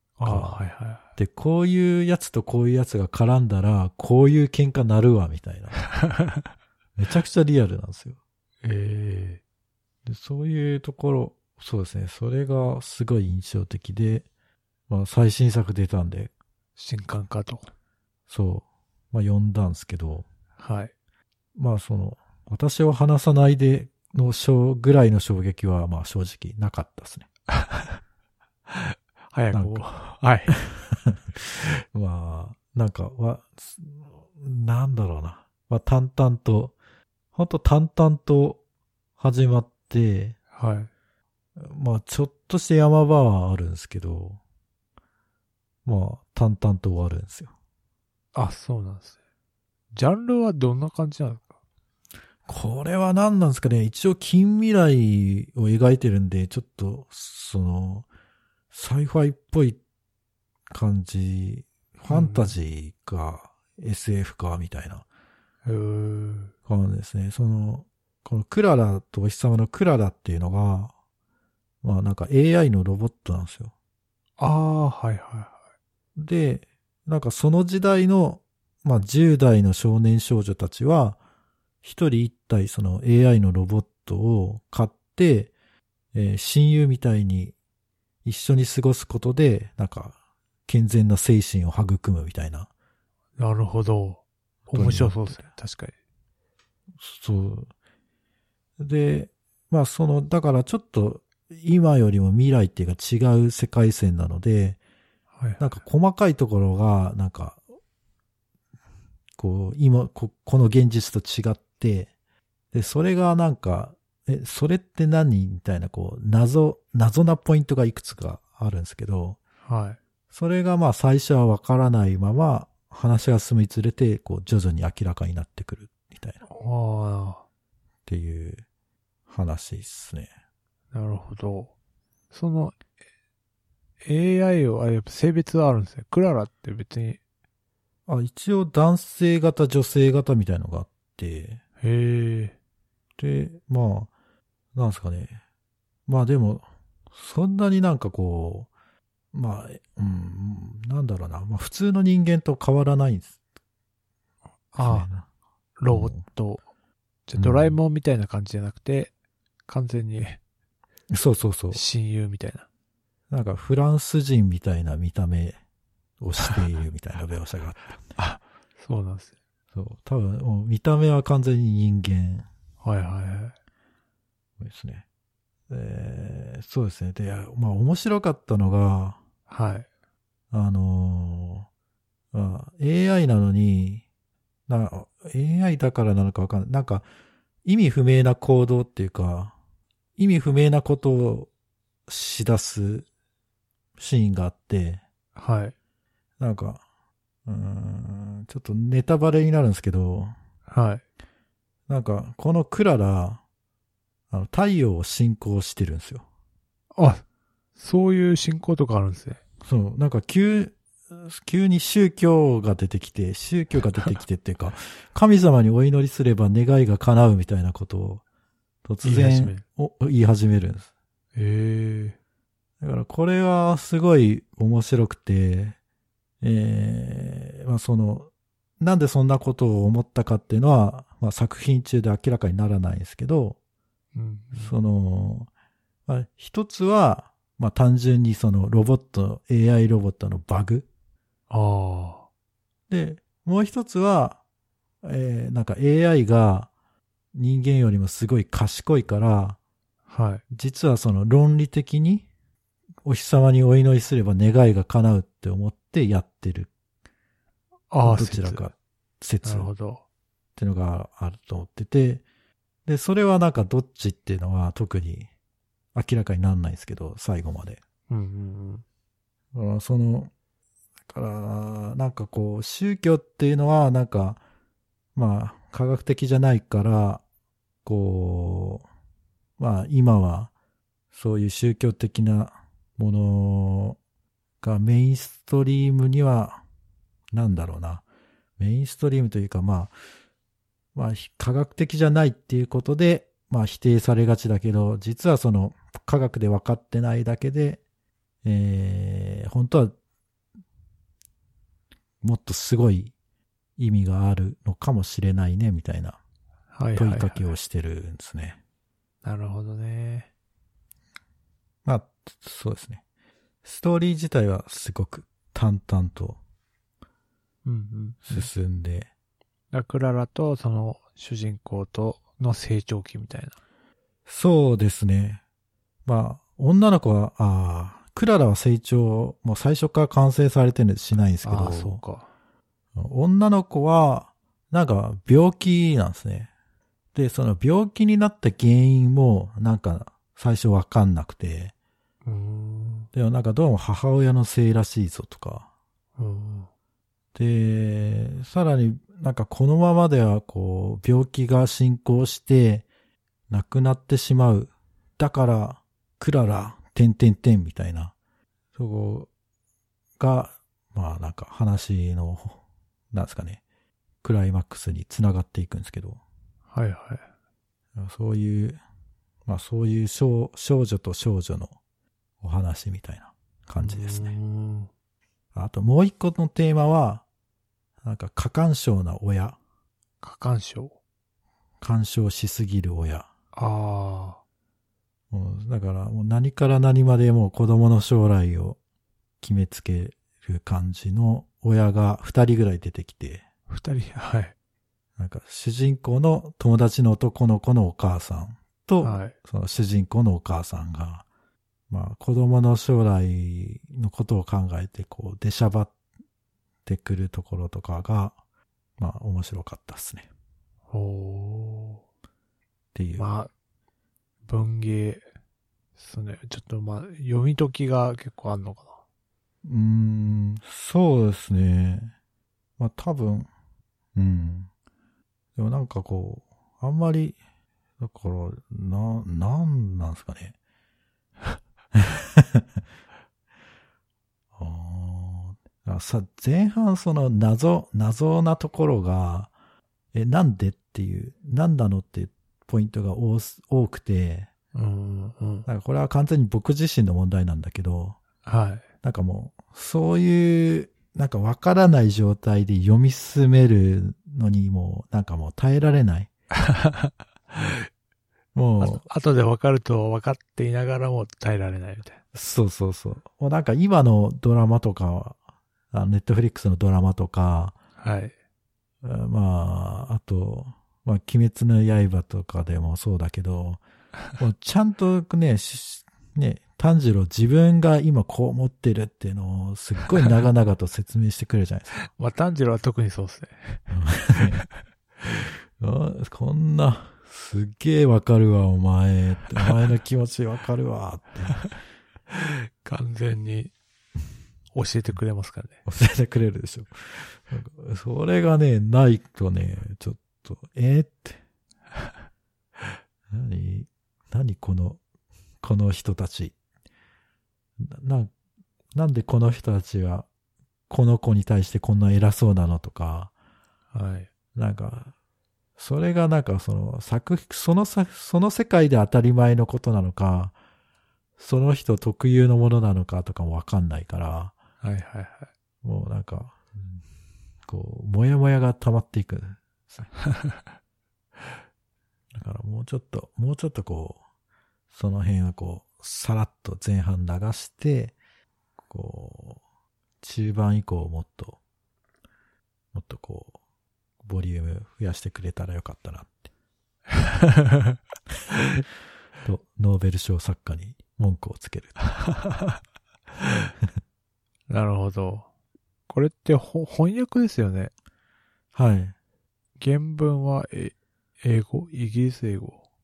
あかあ、はいはい。で、こういうやつとこういうやつが絡んだら、こういう喧嘩なるわ、みたいな。めちゃくちゃリアルなんですよ。えで、そういうところ、そうですね。それがすごい印象的で、まあ最新作出たんで、新刊かと。そう、まあ読んだんですけど、はい。まあその、私を話さないでの小ぐらいの衝撃はまあ正直なかったですね。早くなんも。はい。まあ、なんかは、すなんだろうな。まあ淡々と、ほんと淡々と始まって、はい。まあ、ちょっとした山場はあるんですけど、まあ、淡々と終わるんですよ。あ、そうなんですね。ジャンルはどんな感じなんですかこれは何なんですかね一応近未来を描いてるんで、ちょっと、その、サイファイっぽい感じ、ファンタジーか、SF か、みたいなうーん。感じですね。その、このクララとお日様のクララっていうのが、まあなんか AI のロボットなんですよ。ああ、はいはいはで、なんかその時代の、まあ、10代の少年少女たちは、一人一体その AI のロボットを買って、えー親友みたいに一緒に過ごすことで、なんか、健全な精神を育むみたいな。い。なるほど。面白そうですね。確かに。そう。で、まあその、だからちょっと、今よりも未来っていうか違う世界線なので、はいはい。なんか細かいところが、なんか、こう、今、こ、この現実と違って、で、それがなんか、え、それって何みたいな、こう、謎、謎なポイントがいくつかあるんですけど、はい。それがまあ最初はわからないまま、話が進むにつれて、こう、徐々に明らかになってくる、みたいな、っあていう話ですね。あ、なるほど。その、え AI を、あ、やっぱ性別はあるんですね。クララって別に、へあ、一応男性型、女性型みたいのがあって、え、で、まあ、なんですかね。まあでも、そんなになんかこう、まあ、うん、なんだろうな。まあ普通の人間と変わらないんです。ああ、あ、ロボット。じゃ、うんドラえもんみたいな感じじゃなくて、完全にそうそうそう。親友みたいな。なんかフランス人みたいな見た目をしているみたいな描写があって。そうなんですね。そう。多分、もう見た目は完全に人間はいはいはい。ですね。えーそうですね。で、まあ面白かったのが、はい。あのーまあ、AI なのに、な、AI だからなのかわかんない。なんか、意味不明な行動っていうか、意味不明なことをしだすシーンがあって、はい。なんか、うーん、ちょっとネタバレになるんですけど、はい。なんか、このクララ、あの、太陽を信仰してるんですよ。あ、そういう進行とかあるんですね。そう、なんか急、急に宗教が出てきて、宗教が出てきてってい うか、神様にお祈りすれば願いが叶うみたいなことを突言い始め然るお言い始めるんです。へえ、だからこれはすごい面白くて、えーまあその、なんでそんなことを思ったかっていうのは、まあ作品中で明らかにならないんですけど、うん。その、まあ一つは、まあ単純にそのロボット、AI ロボットのバグああ。で、もう一つは、えーなんか AI が人間よりもすごい賢いから、はい。実はその論理的にお日様にお祈りすれば願いが叶うって思ってやってる。ああ、どちらか説。な説っるほど。ていうのがあると思ってて、で、それはなんかどっちっていうのは特に明らかにならないんですけど、最後まで。うんうんだからその、だから、なんかこう、宗教っていうのは、なんか、まあ、科学的じゃないから、こう、まあ、今は、そういう宗教的なものがメインストリームには、なんだろうな。メインストリームというか、まあ、まあ、ひ科学的じゃないっていうことで、まあ、否定されがちだけど、実はその、科学で分かってないだけで、えー、本当は、もっとすごい意味があるのかもしれないね、みたいなはいはい、問はいい。かけをしてるんですね。なるほどね。まあ、そうですね。ストーリー自体はすごく淡々とうんうん。進んで、だクララとその主人公との成長期みたいな。そうですね。まあ、女の子は、ああ、クララは成長、もう最初から完成されてるんでしないんですけあどあ、、そうか。女の子は、なんか病気なんですね。で、その病気になった原因も、なんか最初わかんなくて、うーん。でもなんかどうも母親のせいらしいぞとか、うん。で、さらになんかこのままではこう、病気が進行して、亡くなってしまう。だから、クララ、てんてんてんみたいな。そこが、まあなんか話の、なんですかね、クライマックスにつながっていくんですけど、はいはい。そういう、まあそういう少少女と少女のお話みたいな感じですうね。ーんあともう一個のテーマは、なんか過干渉な親、過干渉。干渉しすぎる親。あもうだからもう何から何までもう子供の将来を決めつける感じの親が二人ぐらい出てきて、あ、二人、はい。なんか主人公の友達の男の子のお母さんと、はい。その主人公のお母さんが、まあ子供の将来のことを考えてこう出しゃばってくるところとかが、まあ面白かったっすね。っおていー。う。まあ、文芸っすね。ちょっとまあ、読み解きが結構あんのかうーん、そうですね。まあ多分、うん。でもなんかこう、あんまり、だから、な、なんなんですかね。 あーあさ、前半その謎、謎なところが、え、なんでっていう、なんなのっていうポイントが多す多くて、な。うんうん。なんかこれは完全に僕自身の問題なんだけど、はい。なんかもう、そういう、なんかわからない状態で読み進めるのにもう、なんかもう耐えられ ない。あもと後で分かると分かっていながらも耐えられないみたいな。う、そうそうそう。もうなんか今のドラマとか、ネットフリックスのドラマとか、はい。あまあ、あと、まあ、鬼滅の刃とかでもそうだけど、もうちゃんとね、しね、炭治郎自分が今こう思ってるっていうのをすっごい長々と説明してくれるじゃないですか。まあ、炭治郎は特にそうですね。あこんな、すっげえわかるわ、お前って。お前の気持ちわかるわ、って完全に教えてくれますからね。教えてくれるでしょ。なんかそれがね、ないとね、ちょっと、えーって。何何この、この人たち。な、ななんでこの人たちは、この子に対してこんな偉そうなのとか、はい。なんか、それがなんかその作、その作、その世界で当たり前のことなのか、その人特有のものなのかとかもわかんないから、はいはいはい。もうなんか、こう、もやもやが溜まっていく。だからもうちょっと、もうちょっとこう、その辺はこう、さらっと前半流して、こう、中盤以降もっと、もっとこう、ボリューム増やしてくれたらよかったなって。と、ノーベル賞作家に文句をつける。 なるほど。これってほ翻訳ですよね。はい。原文はえ英語イギリス英語。